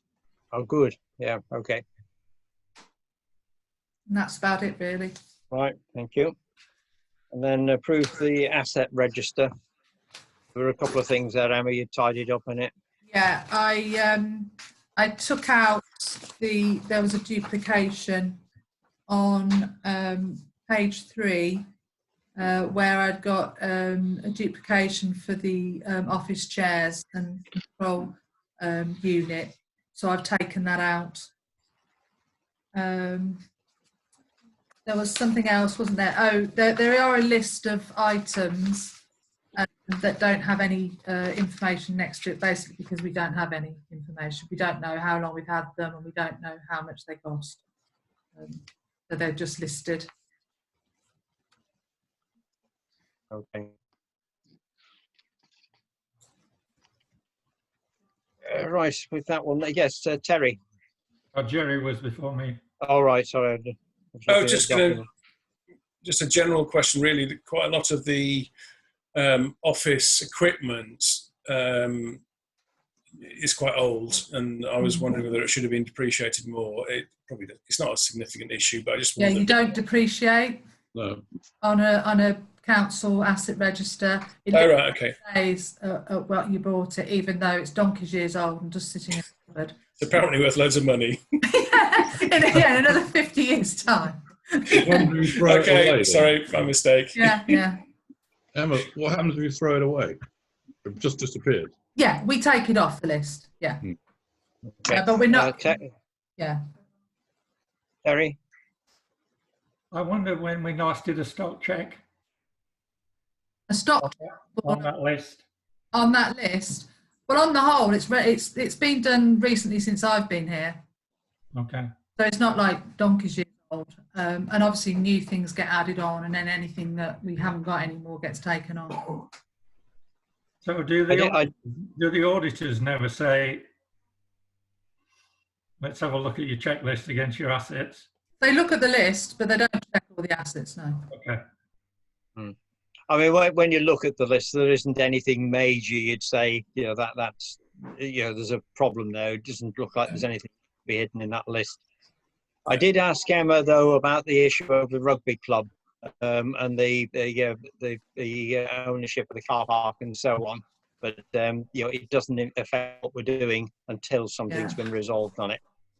Oh, good. Yeah, okay. And that's about it, really. Right, thank you. And then approve the asset register. There were a couple of things there, Emma, you tidied up in it. Yeah, I um, I took out the there was a duplication on um, page three uh, where I'd got um, a duplication for the um, office chairs and control um, unit, so I've taken that out. Um, there was something else, wasn't there? Oh, there, there are a list of items that don't have any uh, information next to it, basically because we don't have any information. We don't know how long we've had them, and we don't know how much they cost. Um, so they're just listed. Okay. Uh, Right, with that one, yes, uh, Terry. Oh, Jerry was before me. All right, sorry. I d- I was Oh, looking at just the gonna- document. just a general question really that quite a lot of the um, office equipment um, is quite old and i Mm-hmm. was wondering whether it should have been depreciated more it probably it's not a significant issue but i just Yeah, you wondered don't depreciate no. on a on a council asset register. It oh right okay says uh, uh, what you bought it, even though it's donkey's years old and just sitting in a cupboard. it's apparently worth loads of money in, yeah, in another fifty years' time. What happens if you throw it away okay then? sorry my mistake Yeah, yeah, Emma, what happens if you throw it away? It just disappeared. yeah. We take it off the list. Yeah, Okay. Uh, but we're Uh, not. Te- Yeah. Terry, I wonder when we last did a stock check A stock on that list. on that list. But on the whole, it's re- it's it's been done recently since I've been here, Okay, so it's not like donkey's years old. Um, and obviously, new things get added on, and then anything that we haven't got anymore gets taken on. so do I the, di- I- do the auditors never say, let's have a look at your checklist against your assets? They look at the list, but they don't check all the assets now. Okay, I mean, when- when you look at the list, there isn't anything major you'd say, you know, that that's, you know, there's a problem there. It doesn't look like there's anything to be hidden in that list. I did ask Emma though about the issue of the rugby club um, and the the, uh, the the uh, ownership of the car park and so on. But um, you know, it doesn't affect what we're doing until something's been resolved on it.